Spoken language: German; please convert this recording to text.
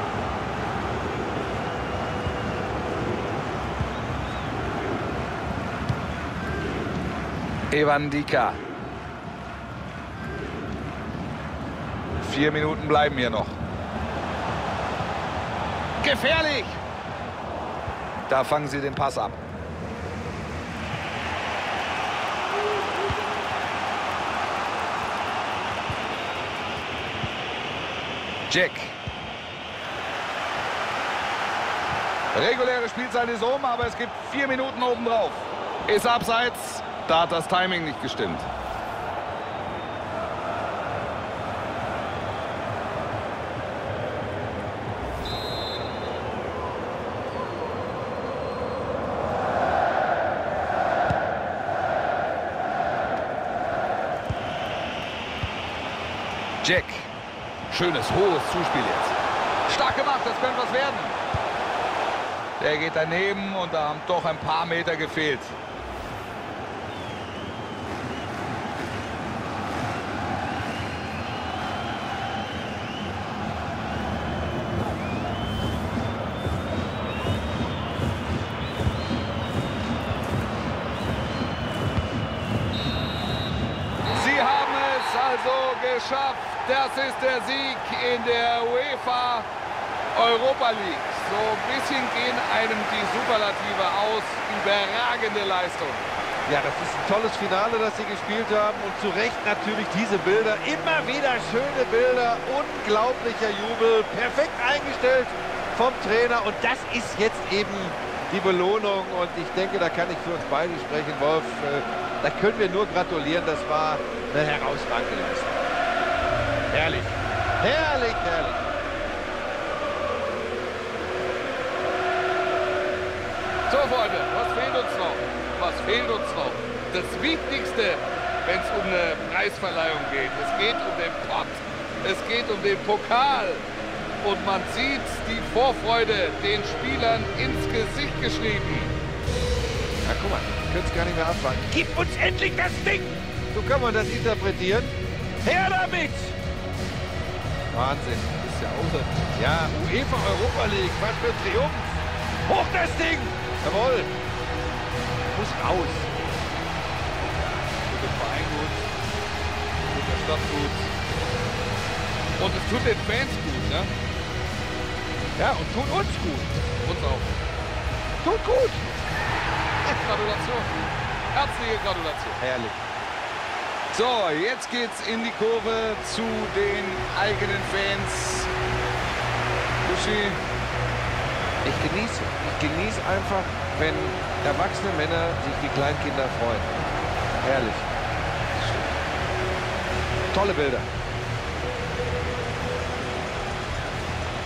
Evan Dika. Vier Minuten bleiben hier noch. Gefährlich! Da fangen sie den Pass ab. Jack. Reguläre Spielzeit ist um, aber es gibt vier Minuten obendrauf. Ist abseits. Da hat das Timing nicht gestimmt. Jack. Schönes, hohes Zuspiel jetzt. Stark gemacht, das könnte was werden. Der geht daneben und da haben doch ein paar Meter gefehlt. Das ist der Sieg in der UEFA Europa League. So ein bisschen gehen einem die Superlative aus. Überragende Leistung. Ja, das ist ein tolles Finale, das sie gespielt haben. Und zu Recht natürlich diese Bilder. Immer wieder schöne Bilder. Unglaublicher Jubel. Perfekt eingestellt vom Trainer. Und das ist jetzt eben die Belohnung. Und ich denke, da kann ich für uns beide sprechen, Wolf. Äh, da können wir nur gratulieren. Das war eine herausragende Leistung. Herrlich. Herrlich, herrlich. So, Freunde, was fehlt uns noch? Was fehlt uns noch? Das Wichtigste, wenn es um eine Preisverleihung geht. Es geht um den Pott. Es geht um den Pokal. Und man sieht die Vorfreude den Spielern ins Gesicht geschrieben. Ja, guck mal, können es gar nicht mehr abfangen. Gib uns endlich das Ding! So kann man das interpretieren. Her damit! Wahnsinn. ist ja außer. Ja, UEFA Europa League. Was für ein Triumph. Hoch das Ding. Jawohl. Muss raus. Tut dem Verein gut. Tut der Stadt gut. Und es tut den Fans gut, ne? Ja, und tut uns gut. Uns auch. Tut gut. Gratulation. Herzliche Gratulation. Herrlich. So, jetzt geht's in die Kurve zu den eigenen Fans. Buschi. Ich genieße, ich genieße einfach, wenn erwachsene Männer sich wie Kleinkinder freuen. Herrlich. Tolle Bilder.